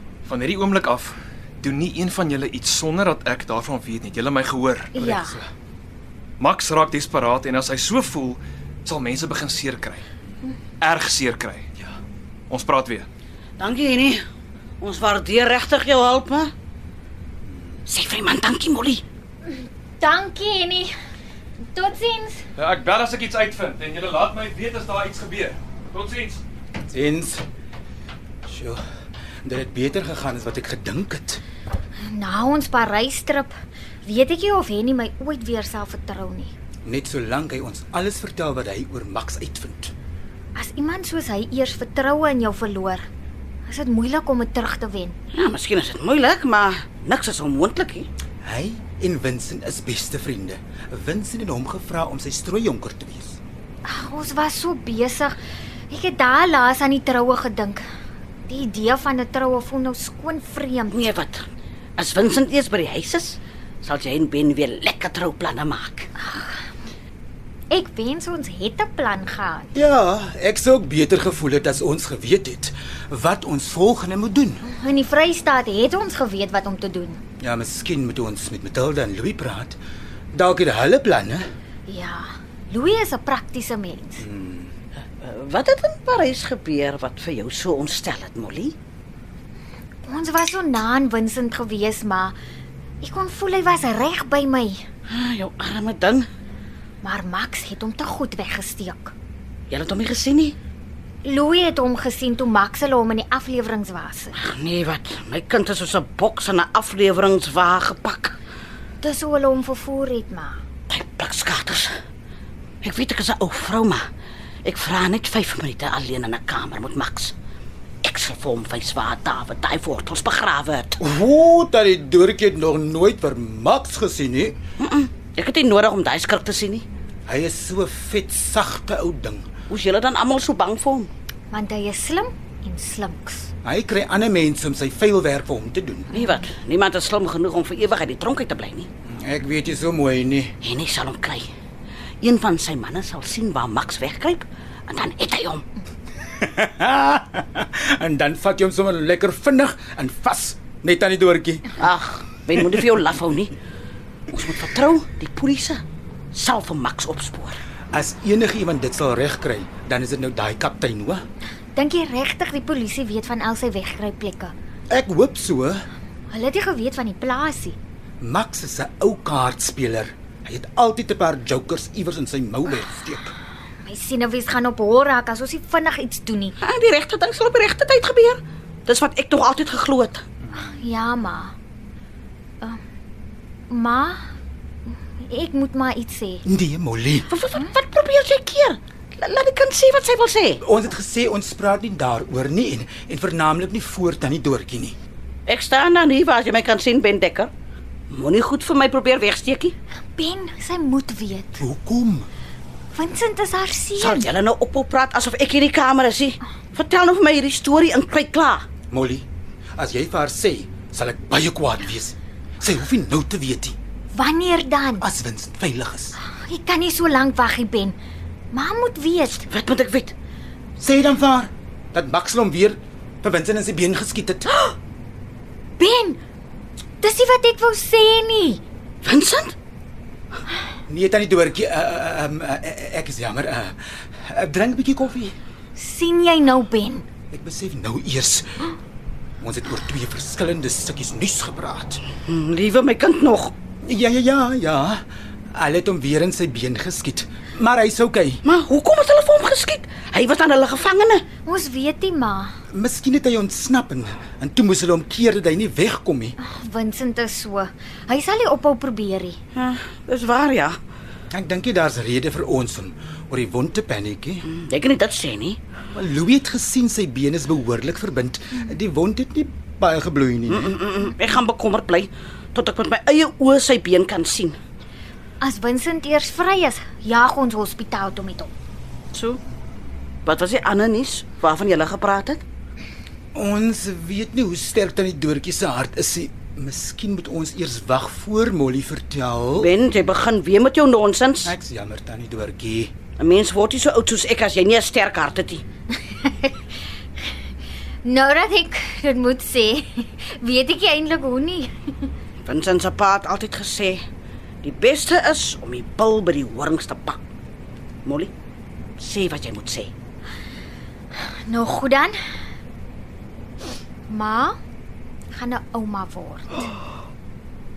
Van hierdie oomblik af doen nie een van julle iets sonder dat ek daarvan weet nie. Julle my gehoor. Ja. Max raak desperaat en as hy so voel, sal mense begin seer kry. Erg seer kry. Ja. Ons praat weer. Dankie Henny. Ons waardeer regtig jou hulp, hè? Sê vir my man dankie Molly. Dankie, Annie. Totsiens. Nou, Ek bel as ek iets uitvind en julle laat my weet as daar iets gebeur. Totsiens. Sins. Sjoe. Dit het beter gegaan as wat ek gedink het. Na ons Parys trip, weet ek nie of Henny my ooit weer sal vertrou nie. Net solank hy ons alles vertel wat hy oor Max uitvind. As iemand soos hy eers vertroue in jou verloor, is dit moeilik om dit terug te wen. Ja, miskien is dit moeilik, maar niks is onmoontlik nie. Hy en Vincent is beste vriende. Vincent het hom gevra om sy strooijonker te wees. Ag, ons was so besig. Ek het daar laas aan die troue gedink. Die idee van 'n troue voel nou skoon vreemd. Nee, wat? As Vincent eers by die huis is, sal jy en Ben weer lekker trouplanne maak. Ek wens ons het 'n plan gehad. Ja, ek sou ook beter gevoel het as ons geweet het wat ons volgende moet doen. In die Vrystaat het ons geweet wat om te doen. Ja, miskien moet ons met Matilda en Louis praat. Dalk het hulle planne. Ja, Louis is 'n praktiese mens. Uh, Wat het in Parys gebeur wat vir jou so ontstel het, Molly? Ons was so na aan Vincent gewees, maar ek kon voel hy was reg by my. Ah, jou arme ding. Maar Max het hom te goed weggesteek. Jy het hom nie gesien nie. Louis het hom gesien toe Max hulle hom in die afleweringe was. Ag nee, wat? My kind is soos 'n boks in 'n afleweringswa gepak. Dis hoe hulle hom vervoer het, maar By blikskaters. Ek weet ek is 'n ou vrou, maar ek vra net 5 minute alleen in 'n kamer met Max. Ek sal vir hom wys waar David daai wortels begrawe het. Woe, dat die dorpie het nog nooit vir Max gesien nie. Mm -mm, ek het nie nodig om daai skurk te sien nie. Hy is so vet sagte ou ding. Hoe's julle dan almal so bang vir hom? want hy is slim en slinks. Hy kry ander mense om sy vuilwerk vir hom te doen. Nee wat, niemand is slim genoeg om vir ewig uit die tronk uit te bly nie. Ek weet jy so mooi nie. En hy sal hom kry. Een van sy manne sal sien waar Max wegkruip en dan eet hy hom. en dan vat jy hom sommer lekker vinnig en vas net aan die dorpie. Ag, wen moet nie vir jou laf hou nie. Ons moet vertrou die polisie sal vir Max opspoor. As enige iemand dit sal regkry, dan is dit nou daai kaptein, hoor. Dink jy regtig die polisie weet van al sy wegkruipplekke? Ek hoop so. Hulle het nie geweet van die plaasie. Max is 'n ou kaartspeler. Hy het altyd 'n paar jokers iewers in sy mou weggesteek. My sienewies gaan op hol raak as ons nie vinnig iets doen nie. En die regte ding sal op die regte tyd gebeur. Dis wat ek tog altyd geglo het. Ja, ma. Uh, ma, ek moet maar iets sê. Nee, Molly. Wat, wat, wat, wat probeer jy keer? La- Laat die kind sê wat sy wil sê. Ons het gesê ons praat nie daaroor nie en en veralnik nie voort aan die dorpie nie. Ek staan dan hier waar jy my kan sien, Ben Dekker. Moenie goed vir my probeer wegsteekie. Ben, sy moet weet. Hoekom? Vincent is haar Sal seun. jy nou ophou praat asof ek hierdie kamer is? nie? Vertel nou vir my hierdie storie en kry klaar. Molly, as jy vir haar sê, sal ek baie kwaad wees. Sy hoef nie nou te weet nie Wanneer dan? as Vincent veilig is. Ah. Ek kan nie so lank wag nie, Ben. Ma moet weet. Wat moet ek weet? Sê dan vir haar dat Max hom weer vir Vincent in sy been geskiet het. Ben, dis nie wat ek wou sê nie. Vincent? Nee, tannie Doortjie, uh, uh, um, uh, ek is jammer. Uh, uh, drink 'n bietjie koffie. sien jy nou Ben? Ek besef nou eers ons het oor twee verskillende stukkies nuus gepraat. Hm, Liewe my kind nog. Ja ja ja ja. Hulle het hom weer in sy been geskiet, maar hy's okay. Maar hoekom het hulle vir hom geskiet? Hy was aan hulle gevangene. Ons weet nie maar. Miskien het hy ontsnap en, en toe moes hulle hom keer dat hy nie wegkom nie. Vincent is so. Hy sal nie ophou probeer nie. Ja, dis waar ja. Ek dink jy daar's rede vir ons om oor die wond te paniekie. Jy Hm, kan dit sê nie. Maar Louis het gesien sy been is behoorlik verbind. Die wond het nie baie gebloei nie. Mm, mm, mm, Ek gaan bekommerd bly tot ek met my eie oë sy been kan sien. As Vincent eers vry is, jaag ons hospitaal toe met hom. So. Wat was die ander nuus waarvan jy gepraat het? Ons weet nie hoe sterk tannie Doortjie se hart is nie. Miskien moet ons eers wag voor Molly vertel. Ben, jy begin weer met jou nonsens. Ek's jammer tannie Doortjie. 'n Mens word nie so oud soos ek as jy nie 'n sterk hart het nie. Nou dat ek dit moet sê, weet ek nie eintlik hoe nie. Vincent se pa het altyd gesê, die beste is om die bil by die horings te pak. Molly, sê wat jy moet sê. Nou goed dan. Ma gaan 'n ouma word.